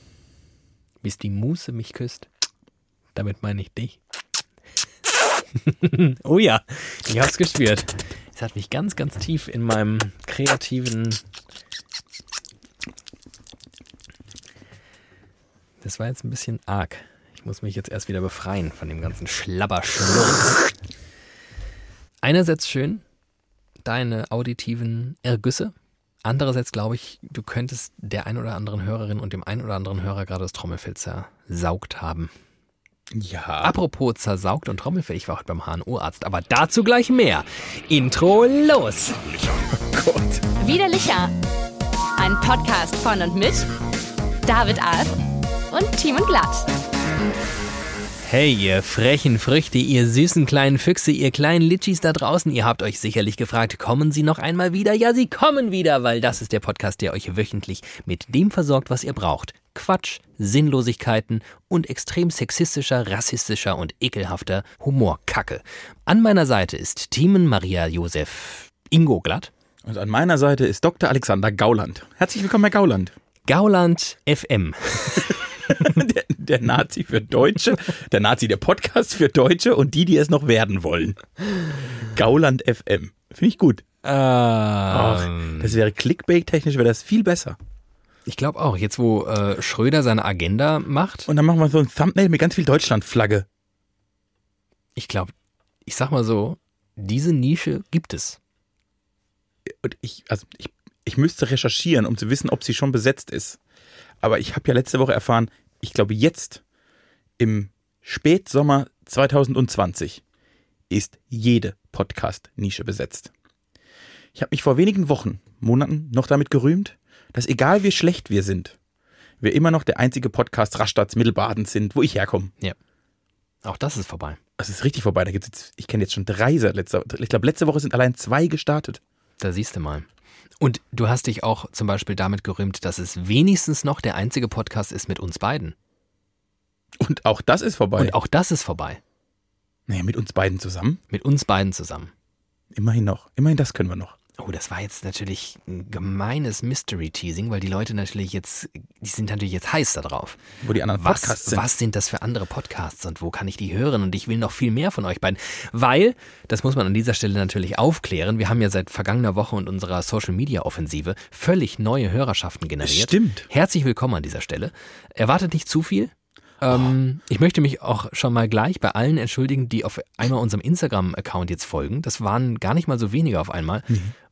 Bis die Muße mich küsst. Damit meine ich dich. oh ja, ich hab's gespürt. Es hat mich ganz, ganz tief in meinem kreativen. Das war jetzt ein bisschen arg. Ich muss mich jetzt erst wieder befreien von dem ganzen Schlabberschlurz. Einerseits schön, deine auditiven Ergüsse. Andererseits glaube ich, du könntest der ein oder anderen Hörerin und dem ein oder anderen Hörer gerade das Trommelfell zersaugt haben. Ja. Apropos zersaugt und Trommelfell, ich war heute beim HNO-Arzt, aber dazu gleich mehr. Intro los! Oh Gott. Widerlicher. Ein Podcast von und mit David Alf und Team und Glatt. Hey, ihr frechen Früchte, ihr süßen kleinen Füchse, ihr kleinen Litschis da draußen, ihr habt euch sicherlich gefragt, kommen sie noch einmal wieder? Ja, sie kommen wieder, weil das ist der Podcast, der euch wöchentlich mit dem versorgt, was ihr braucht. Quatsch, Sinnlosigkeiten und extrem sexistischer, rassistischer und ekelhafter Humorkacke. An meiner Seite ist Thiemen Maria Josef Ingo Glatt. Und an meiner Seite ist Dr. Alexander Gauland. Herzlich willkommen, Herr Gauland. Gauland FM. Der, der Nazi für Deutsche, der Nazi der Podcast für Deutsche und die, die es noch werden wollen. Gauland FM. Finde ich gut. Ah. Ach, Ähm. das wäre Clickbait-technisch, wäre das viel besser. ich glaube auch, jetzt wo äh, Schröder seine Agenda macht, Und dann machen wir so ein Thumbnail mit ganz viel Deutschlandflagge. ich glaube, ich sag mal so, diese Nische gibt es. Und ich, also ich, ich müsste recherchieren, um zu wissen, ob sie schon besetzt ist. Aber ich habe ja letzte Woche erfahren, ich glaube jetzt im Spätsommer 2020 ist jede Podcast-Nische besetzt. Ich habe mich vor wenigen Wochen, Monaten noch damit gerühmt, dass egal wie schlecht wir sind, wir immer noch der einzige Podcast Rastads Mittelbadens sind, wo ich herkomme. Auch das ist vorbei. Das ist richtig vorbei. Da gibt's jetzt, ich kenne jetzt schon drei seit letzter Ich glaube, letzte Woche sind allein zwei gestartet. Da siehst du mal. Und du hast dich auch zum Beispiel damit gerühmt, dass es wenigstens noch der einzige Podcast ist mit uns beiden. Und auch das ist vorbei. Und auch das ist vorbei. Naja, mit uns beiden zusammen. Mit uns beiden zusammen. Immerhin noch. Immerhin das können wir noch. Oh, das war jetzt natürlich ein gemeines Mystery-Teasing, weil die Leute natürlich jetzt, die sind natürlich jetzt heiß da drauf. Wo die anderen Podcasts Was, sind. was sind das für andere Podcasts und wo kann ich die hören? Und ich will noch viel mehr von euch beiden. Weil, das muss man an dieser Stelle natürlich aufklären, wir haben ja seit vergangener Woche und unserer Social-Media-Offensive völlig neue Hörerschaften generiert. Stimmt. Herzlich willkommen an dieser Stelle. Erwartet nicht zu viel. Ähm, ich möchte mich auch schon mal gleich bei allen entschuldigen, die auf einmal unserem Instagram-Account jetzt folgen. Das waren gar nicht mal so wenige auf einmal. Mhm.